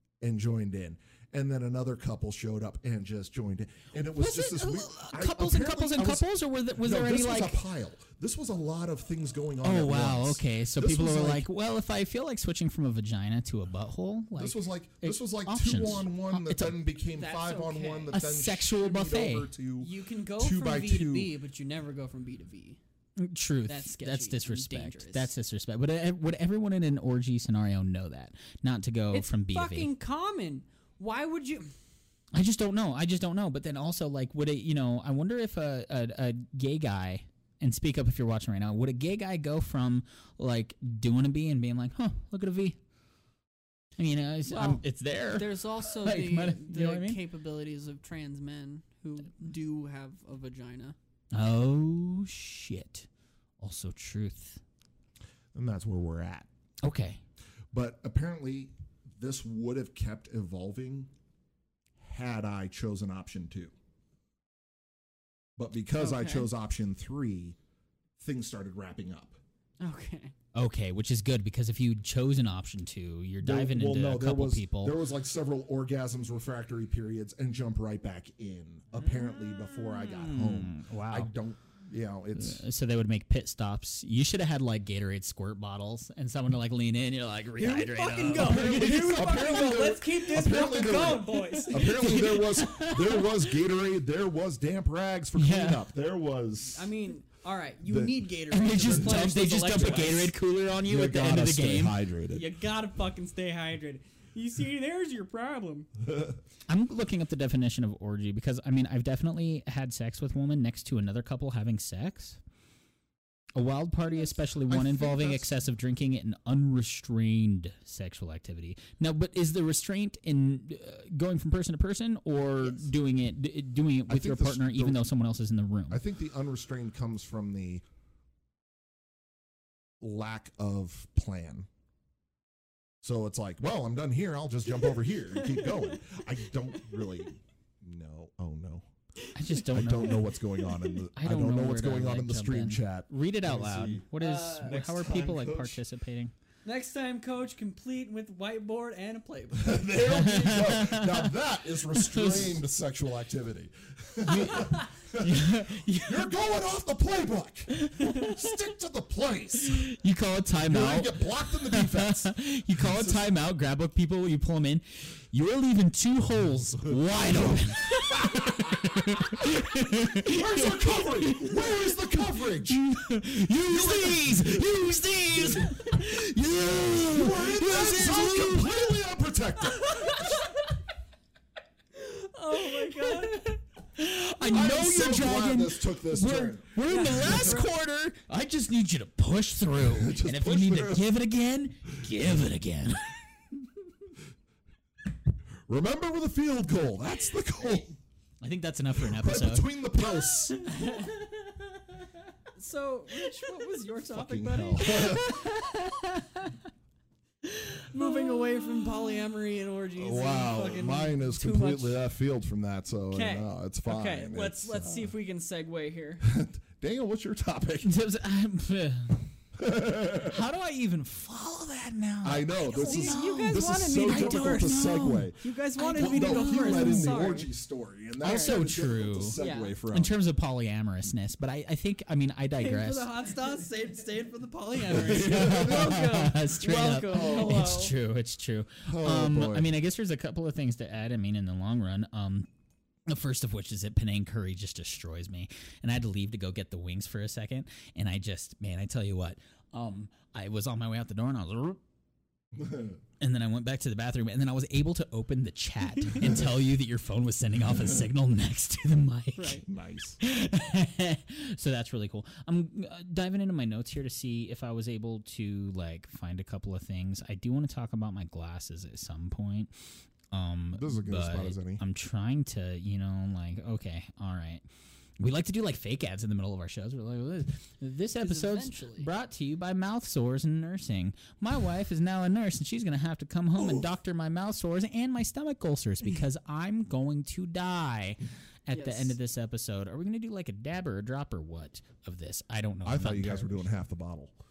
and joined in. And then another couple showed up and just joined in. And it was, just this weird, I- couples and apparently couples I and was- couples, or were th- was no, there any this was like? a pile? This was a lot of things going on. Oh at wow, once. okay. So This people was are like, well, if I feel like switching from a vagina to a butthole, like this was like this was like options. two on one that It's a- then became That's five on one okay. that A then sexual shimmied buffet. Over to You can go Two from by B two. to B, but you never go from B to V. truth. That's That's, sketchy and disrespect. dangerous. That's disrespect. Would e- would everyone in an orgy scenario know that? Not to go It's from B to V. fucking common. Why would you? I just don't know. I just don't know. But then also, like, would it? You know, I wonder if a a, a gay guy and speak up if you're watching right now. Would a gay guy go from like doing a B and being like, huh, look at a V? I mean, uh, it's, I'm, Well, it's there. There's also Like, the, might- you the know what I mean? capabilities of trans men who do have a vagina. Oh shit. Also, truth. and that's where we're at. Okay. But apparently, this would have kept evolving had I chosen option two. But because I Okay. chose option three, things started wrapping up. Okay. Okay, which is good because if you chose an option two, you're diving Well, into no, a there couple was, people. There was like several orgasms, refractory periods, and jump right back in. Apparently, before I got home, Mm, wow. I don't. You know, it's so they would make pit stops. You should have had like Gatorade squirt bottles and someone to like lean in. You're like Here we rehydrate. fucking go. up." Here Apparently- we fucking apparently go. there- Let's keep this apparently fucking there- going, boys. Apparently there was there was Gatorade, there was damp rags for Yeah. cleanup. There was I mean, all right, you The- need Gatorade. And they to just replenish dump, they those just dump a electrolytes. Gatorade cooler on you, You at the end of gotta the stay game. hydrated. You gotta fucking stay hydrated. You see, there's your problem. I'm looking up the definition of orgy because I mean I've definitely had sex with a woman next to another couple having sex. A wild party, especially one think involving that's- excessive drinking and unrestrained sexual activity. Now, but is the restraint in uh, going from person to person or doing it d- doing it I with think your the s- partner, the- even though someone else is in the room? I think the unrestrained comes from the lack of plan. So it's like, well, I'm done here. I'll just jump over here and keep going. I don't really know. Oh no, I just don't I know. don't know what's going on in the. I don't, know, where what's to, going on like, in the jump stream chat. Read it out Let me loud. see. What is? Uh, wh- how are next time, people like coach. participating? Next time, coach, complete with whiteboard and a playbook. there we go. Now that is restrained sexual activity. You're going off the playbook. Stick to the place. You call a You're going timeout. to get blocked in the defense. you call a timeout, grab up people, you pull them in. You're leaving two holes wide open. Where's our coverage? Where is the coverage? You Use these! Use these! were in Use! that zone completely unprotected. oh my god. I I'm know so you're glad dragging. this took this We're, turn. we're in the last quarter. I just need you to push through. and if you push need through. to give it again, give it again. Remember with a field goal. That's the goal. I think that's enough for an Right episode. between the posts. So, Rich, what was your Fucking topic, buddy? hell. Moving away from polyamory and orgies. and Wow, fucking mine is too completely much- left field from that, so uh, Okay. no, it's fine. Okay, let's It's, let's uh, see if we can segue here. Daniel, what's your topic? How do I even follow that now? I know this is You guys this wanted is me so to go difficult to first. segue. You guys wanted Well, me to no, go he first. let I'm in the sorry. orgy story, and that's Also kinda difficult true. To segue Yeah. from. in terms of polyamorousness, but I, I think I mean I Came for digress. the hot sauce, stayed, stayed for the polyamory. Welcome. Straight Welcome. up, Hello. it's true. It's true. Oh, um, boy. I mean, I guess there's a couple of things to add. I mean, in the long run, um, the first of which is that Penang curry just destroys me, and I had to leave to go get the wings for a second, and I just, man, I tell you what, um, I was on my way out the door and I was. And then I went back to the bathroom, and then I was able to open the chat and tell you that your phone was sending off a signal next to the mic. Right. nice. so that's really cool. I'm uh, diving into my notes here to see if I was able to like find a couple of things. I do want to talk about my glasses at some point. Um, This is as good a spot but as any. I'm trying to, you know, like okay, all right. We like to do like fake ads in the middle of our shows. We're like, this episode's eventually- brought to you by mouth sores and nursing. My wife is now a nurse, and she's gonna have to come home and doctor my mouth sores and my stomach ulcers because I'm going to die at the end Yes. of this episode. Are we gonna do like a dab or a drop or what of this? I don't know. I I'm thought not you guys were entirely- doing half the bottle.